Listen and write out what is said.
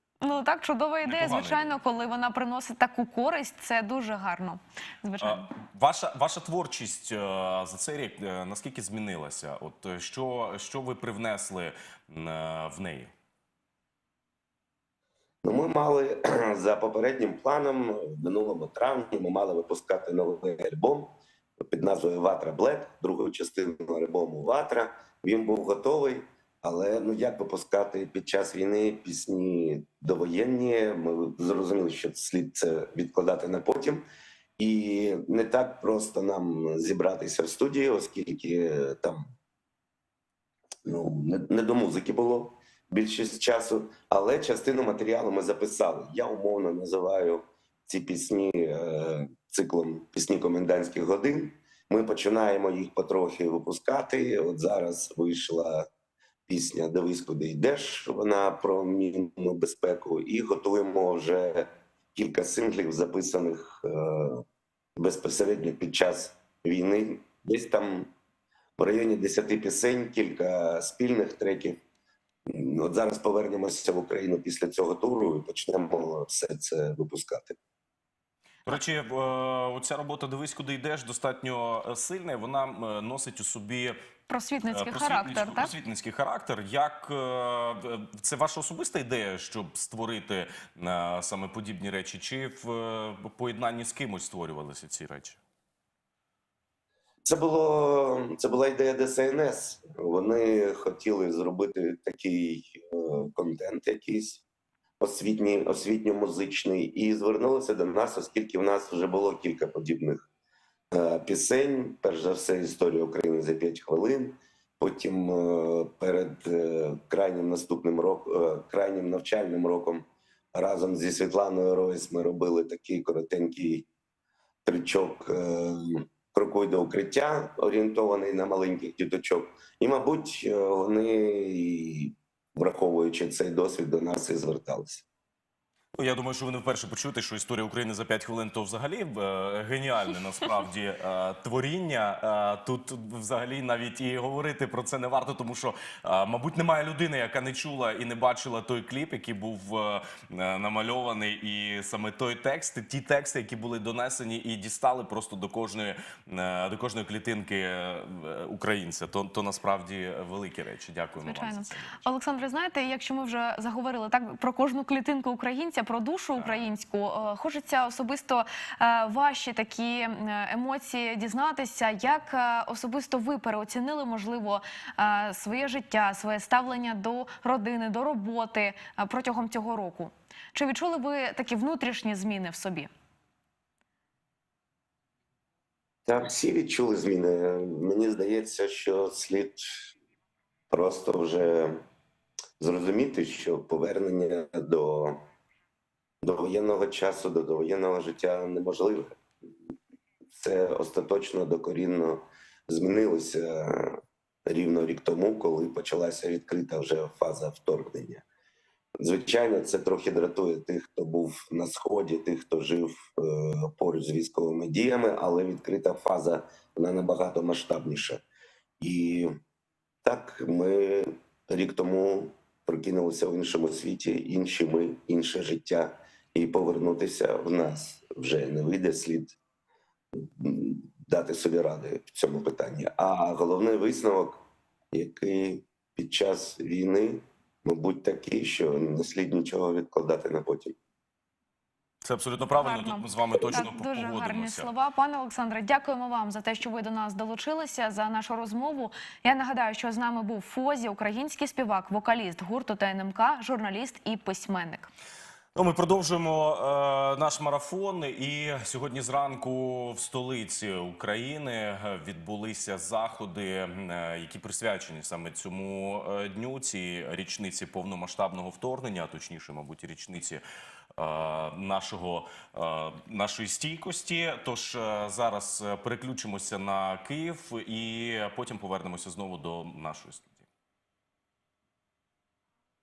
Ну так, чудова ідея. Непогана Звичайно, ідея. коли вона приносить таку користь, це дуже гарно. Звичайно. Ваша ваша творчість е, за цей рік е, наскільки змінилася? От е, що, що ви привнесли е, в неї? Ну, ми мали за попереднім планом в минулому травні ми мали випускати новий альбом під назвою Ватра Блек, другу частину альбому Ватра. Він був готовий, але ну як випускати під час війни пісні довоєнні? Ми зрозуміли, що слід це відкладати на потім. І не так просто нам зібратися в студії, оскільки там ну, не, не до музики було більшість часу, але частину матеріалу ми записали. Я умовно називаю ці пісні е, циклом пісні комендантських годин. Ми починаємо їх потрохи випускати. От зараз вийшла пісня Дивись, куди йдеш. Вона про мінну безпеку, і готуємо вже кілька синглів, записаних е, безпосередньо під час війни. Десь там в районі 10 пісень, кілька спільних треків. От зараз повернемося в Україну після цього туру і почнемо все це випускати. До речі, е, оця робота Дивись, куди йдеш, достатньо е, сильна. Вона носить у собі е, Просвітницький характер, так? просвітницький характер. Як е, е, це ваша особиста ідея, щоб створити е, саме подібні речі, чи в е, поєднанні з кимось створювалися ці речі? Це було це була ідея ДСНС. Вони хотіли зробити такий е, контент, якийсь освітній, освітньо-музичний, і звернулися до нас, оскільки в нас вже було кілька подібних е, пісень. Перш за все, історія України за 5 хвилин. Потім е, перед е, крайнім наступним роком, е, крайнім навчальним роком разом зі Світланою Ройс ми робили такий коротенький тричок. е, крокуй до укриття, орієнтований на маленьких діточок. І, мабуть, е, вони, враховуючи цей досвід, до нас і зверталися. Я думаю, що ви не вперше почуєте, що історія України за 5 хвилин то взагалі е, геніальне насправді е, творіння. Е, Тут взагалі навіть і говорити про це не варто, тому що, мабуть, немає людини, яка не чула і не бачила той кліп, який був намальований, і саме той текст, ті тексти, які були донесені і дістали просто до кожної до кожної клітинки українця. То, то насправді великі речі. Дякуємо вам Звичайно, за це. Олександре, знаєте, якщо ми вже заговорили так про кожну клітинку українця, про душу українську, е, хочеться особисто е, ваші такі е, емоції дізнатися, як особисто ви переоцінили, можливо, своє життя, своє ставлення до родини, до роботи протягом цього року. Чи відчули ви такі внутрішні зміни в собі? Та всі відчули зміни. Мені здається, що слід просто вже зрозуміти, що повернення до, до воєнного часу, до довоєнного життя неможливе. Це остаточно докорінно змінилося рівно рік тому, коли почалася відкрита вже фаза вторгнення. Звичайно, це трохи дратує тих, хто був на сході, тих, хто жив е, поруч з військовими діями, але відкрита фаза вона набагато масштабніша. І так, ми рік тому прокинулися в іншому світі, інші ми, інше життя, і повернутися в нас вже не вийде слід дати собі ради в цьому питанні. А головний висновок, який під час війни, мабуть, такий, що не слід нічого відкладати на потім. Це абсолютно правильно. Гарно. Тут ми з вами точно Так, дуже гарні слова. Пане Олександре, дякуємо вам за те, що ви до нас долучилися за нашу розмову. Я нагадаю, що з нами був Фозі, український співак, вокаліст гурту ТНМК, журналіст і письменник. Ну, ми продовжуємо е, наш марафон. І сьогодні зранку в столиці України е, відбулися заходи, е, які присвячені саме цьому е, дню, цій річниці повномасштабного вторгнення, а точніше, мабуть, річниці. е, Нашого е, нашої стійкості. Тож е, зараз е, переключимося на Київ і потім повернемося знову до нашої студії.